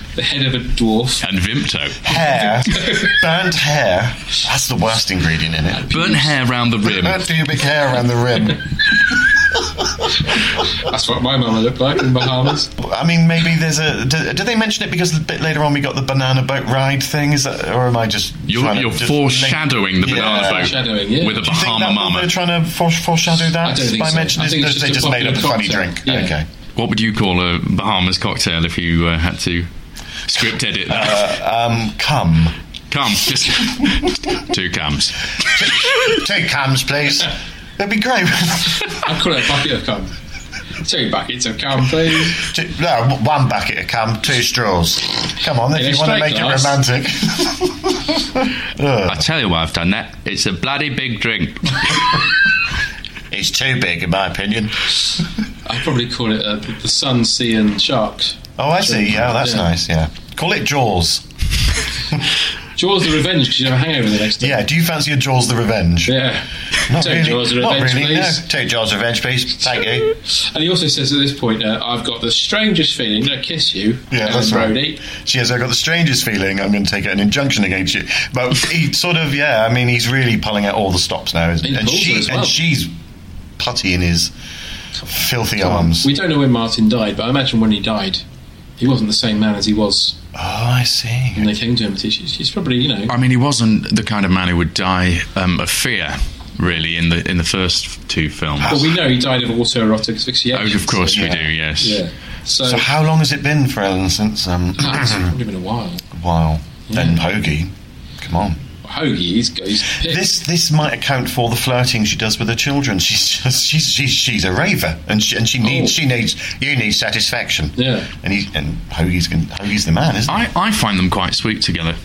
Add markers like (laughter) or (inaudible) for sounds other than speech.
The head of a dwarf. And Vimto. Hair. Burnt hair. That's the worst ingredient in it. Burnt hair round the rim. Burnt pubic hair around the rim. That's what my mama looked like in Bahamas. I mean, maybe there's a. Do, do they mention it because a bit later on we got the banana boat ride thing? Is that, or am I just? You're- trying to you're just foreshadowing the banana boat Foreshadowing, yeah. with a Do you think Bahama that- mama. They're trying to fore- foreshadow that I don't think by so. mentioning I think it. it's they just just a made up a popular funny concept. drink. Yeah. Okay. What would you call a Bahamas cocktail if you uh, had to script edit that? um, cum. Cum. Just (laughs) two cums. Two cams, please. That'd be (laughs) great. I'd call it a bucket of cum. Two buckets of cum, please. no, one bucket of cum, two straws. Come on, if In a you want to straight make glass. it romantic. I tell you why I've done that. It's a bloody big drink. (laughs) it's too big, in my opinion. I'd probably call it uh, the, the sun, sea, and sharks. Oh, I see. Yeah, that's nice. Yeah. Call it Jaws. (laughs) Jaws the Revenge, because you have a hangover the next day. Yeah, do you fancy a Jaws the Revenge? Yeah. Not Take really. Jaws the Not Revenge, really, no. please. Take Jaws the Revenge, please. Thank you. And he also says at this point, uh, I've got the strangest feeling. I kiss you. Yeah, Ellen that's right. Brody. She has. I've got the strangest feeling. I'm going to take out an injunction against you. But he sort of, yeah. I mean, he's really pulling out all the stops now, isn't he? And Pulver she, as well. and she's putty in his filthy arms. We don't know when Martin died, but I imagine when he died, he wasn't the same man as he was. Oh, I see. When they came to him, she- she- she's probably, you know. I mean, he wasn't the kind of man who would die um, of fear, really, in the in the first two films. Well, we know he died of autoerotic asphyxiation. Oh, Of course so- we do, yes. Yeah. So, So, how long has it been for Ellen (clears throat) since? Um, Ah, it's probably been a while. Wow. Then Hoagie. Come on. Hoagie, he's, he's This this might account for the flirting she does with her children. She's just, she's, she's she's a raver, and she and she Oh. needs she needs you need satisfaction. Yeah. And he and Hoagie's can, Hoagie's the man, isn't I, I find them quite sweet together.